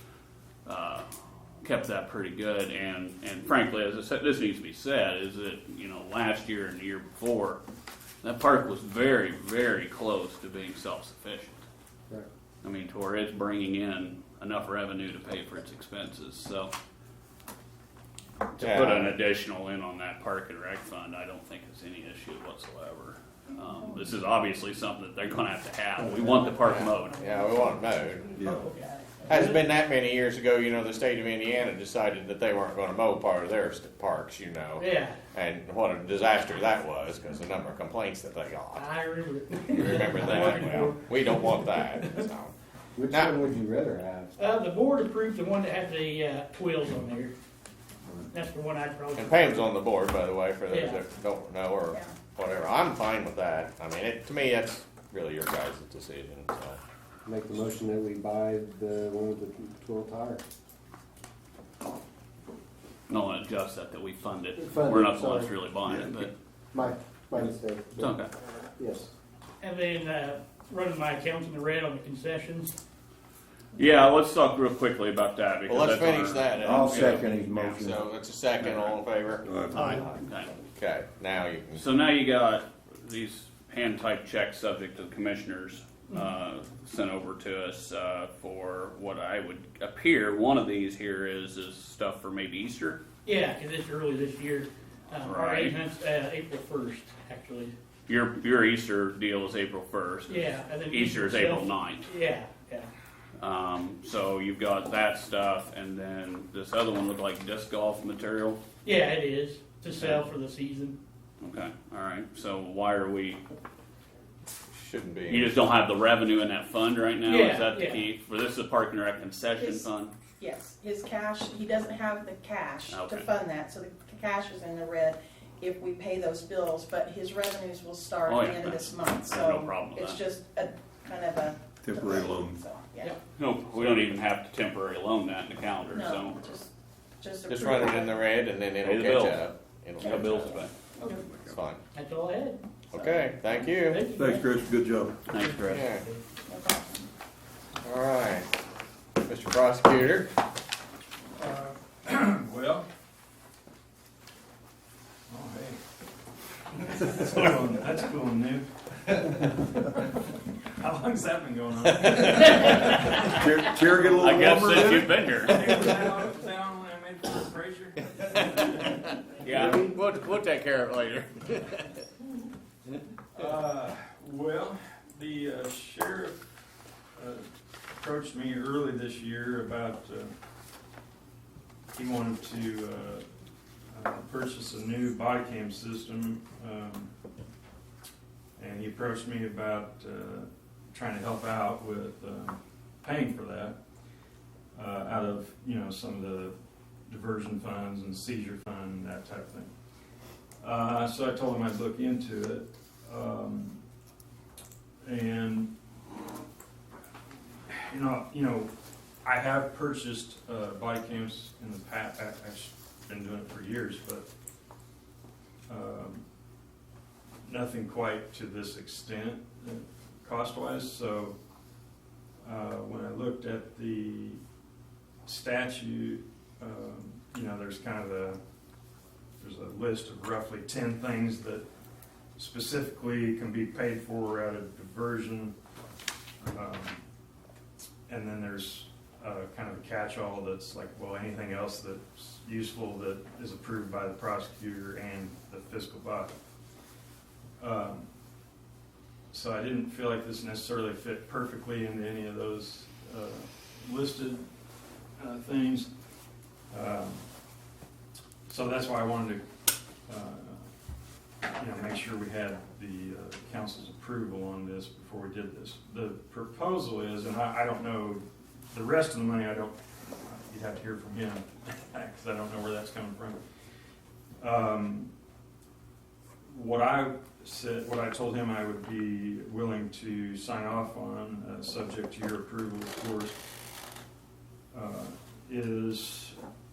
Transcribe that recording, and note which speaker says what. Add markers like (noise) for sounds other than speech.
Speaker 1: uh, kept that pretty good, and, and frankly, as I said, this needs to be said, is that, you know, last year and the year before, that park was very, very close to being self-sufficient.
Speaker 2: Right.
Speaker 1: I mean, to where it's bringing in enough revenue to pay for its expenses, so. To put an additional in on that park and rec fund, I don't think it's any issue whatsoever. Um, this is obviously something that they're gonna have to have, we want the park mowed.
Speaker 3: Yeah, we want it mowed.
Speaker 2: Yeah.
Speaker 3: Hasn't been that many years ago, you know, the state of Indiana decided that they weren't gonna mow part of their st- parks, you know.
Speaker 4: Yeah,
Speaker 3: And what a disaster that was, cause the number of complaints that they got.
Speaker 4: I remember.
Speaker 3: You remember that? Well, we don't want that, so.
Speaker 2: Which
Speaker 3: Now-
Speaker 2: one would you rather have?
Speaker 4: Uh, the board approved the one that had the, uh, twills on there. That's the one I'd probably.
Speaker 3: And Pam's on the board, by the way, for those
Speaker 4: Yeah.
Speaker 3: that don't know or whatever. I'm fine with that. I mean, it, to me, that's really your guys' decision, so.
Speaker 2: Make the motion that we buy the one with the twelve tire.
Speaker 1: No one adjusts that, that we fund it,
Speaker 2: Fund
Speaker 1: we're
Speaker 2: it,
Speaker 1: not the ones
Speaker 2: sorry.
Speaker 1: really buying it, but
Speaker 2: My, my mistake.
Speaker 1: it's okay.
Speaker 2: Yes.
Speaker 4: And then, uh, running my accounts in the red on the concessions.
Speaker 1: Yeah, let's talk real quickly about that because
Speaker 3: Well, let's
Speaker 1: that's on
Speaker 3: finish
Speaker 1: our-
Speaker 3: that. and-
Speaker 5: I'll second his motion.
Speaker 3: So it's a second, all in favor?
Speaker 1: Okay.
Speaker 3: Okay, now you can.
Speaker 1: So now you got these hand type checks subject to the commissioners, uh, sent over to us, uh, for what I would appear, one of these here is, is stuff for maybe Easter.
Speaker 4: Yeah, 'cause it's early this year. Um, our
Speaker 1: Right.
Speaker 4: agent's, uh, April first, actually.
Speaker 1: Your, your Easter deal is April first.
Speaker 4: Yeah, and then.
Speaker 1: Easter is April ninth.
Speaker 4: Yeah, yeah.
Speaker 1: Um, so you've got that stuff and then this other one looked like disc golf material.
Speaker 4: Yeah, it is, to sell for the season.
Speaker 1: Okay, all right. So why are we,
Speaker 3: Shouldn't be.
Speaker 1: you just don't have the revenue in that fund right now?
Speaker 4: Yeah,
Speaker 1: Is that the
Speaker 4: yeah.
Speaker 1: key? For this is a park and rec concession
Speaker 6: It's-
Speaker 1: fund?
Speaker 6: Yes, his cash, he doesn't have the cash to
Speaker 1: Okay.
Speaker 6: fund that, so the cash is in the red if we pay those bills, but his revenues will start
Speaker 1: Oh,
Speaker 6: at
Speaker 1: yeah,
Speaker 6: the end of this month,
Speaker 1: I have no
Speaker 6: so.
Speaker 1: problem with
Speaker 6: It's
Speaker 1: that.
Speaker 6: just a, kind of a.
Speaker 5: Temporary loan.
Speaker 6: So, yeah,
Speaker 4: Yep.
Speaker 1: No, we don't even have to temporary loan that in the calendar, so.
Speaker 6: no, just, just.
Speaker 3: Just
Speaker 6: approve
Speaker 3: run it in the red and then
Speaker 1: Pay
Speaker 3: it'll
Speaker 1: the
Speaker 3: catch
Speaker 1: bill.
Speaker 3: up. It'll
Speaker 1: No
Speaker 3: catch
Speaker 1: bills to
Speaker 3: up.
Speaker 1: pay.
Speaker 4: Okay,
Speaker 3: It's fine.
Speaker 4: that's all I had.
Speaker 3: Okay, thank you.
Speaker 4: Thank you.
Speaker 5: Thanks, Chris, good job.
Speaker 1: Thanks, Chris.
Speaker 3: Yeah,
Speaker 6: No problem.
Speaker 3: all right. Mr. Prosecutor,
Speaker 7: Uh, Well. Oh, hey. That's cool, that's cool and new. How long's that been going
Speaker 3: (laughs)
Speaker 6: (laughs)
Speaker 7: on?
Speaker 5: Chair, chair get a
Speaker 1: I
Speaker 5: little
Speaker 1: guess
Speaker 5: warmer
Speaker 1: since
Speaker 5: then?
Speaker 1: you've been here.
Speaker 7: Hey, was that on, was that on when I made for Frazier?
Speaker 1: Yeah.
Speaker 3: we'll, we'll take care of it later.
Speaker 7: Uh, well, the uh, sheriff uh, approached me early this year about, uh, he wanted to, uh, uh, purchase a new body cam system. um, And he approached me about, uh, trying to help out with, uh, paying for that. Uh, out of, you know, some of the diversion funds and seizure fund, and that type of thing. Uh, so I told him I'd look into it. Um, and you know, you know, I have purchased uh, body cams in the past. I, I've been doing it for years, but um, nothing quite to this extent uh, cost-wise. So uh, when I looked at the statute, um, you know, there's kind of a there's a list of roughly ten things that specifically can be paid for out of diversion. Um, And then there's uh, kind of a catch-all that's like, well, anything else that's useful that is approved by the prosecutor and the fiscal body. Um, So I didn't feel like this necessarily fit perfectly into any of those uh, listed uh, things. Um, So that's why I wanted to uh, you know, make sure we had the uh, council's approval on this before we did this. The proposal is, and I, I don't know, the rest of the money, I don't, you'd have to hear from him, (laughs) because I don't know where that's coming from. Um, What I said, what I told him I would be willing to sign off on, uh, subject to your approval, of course, uh, is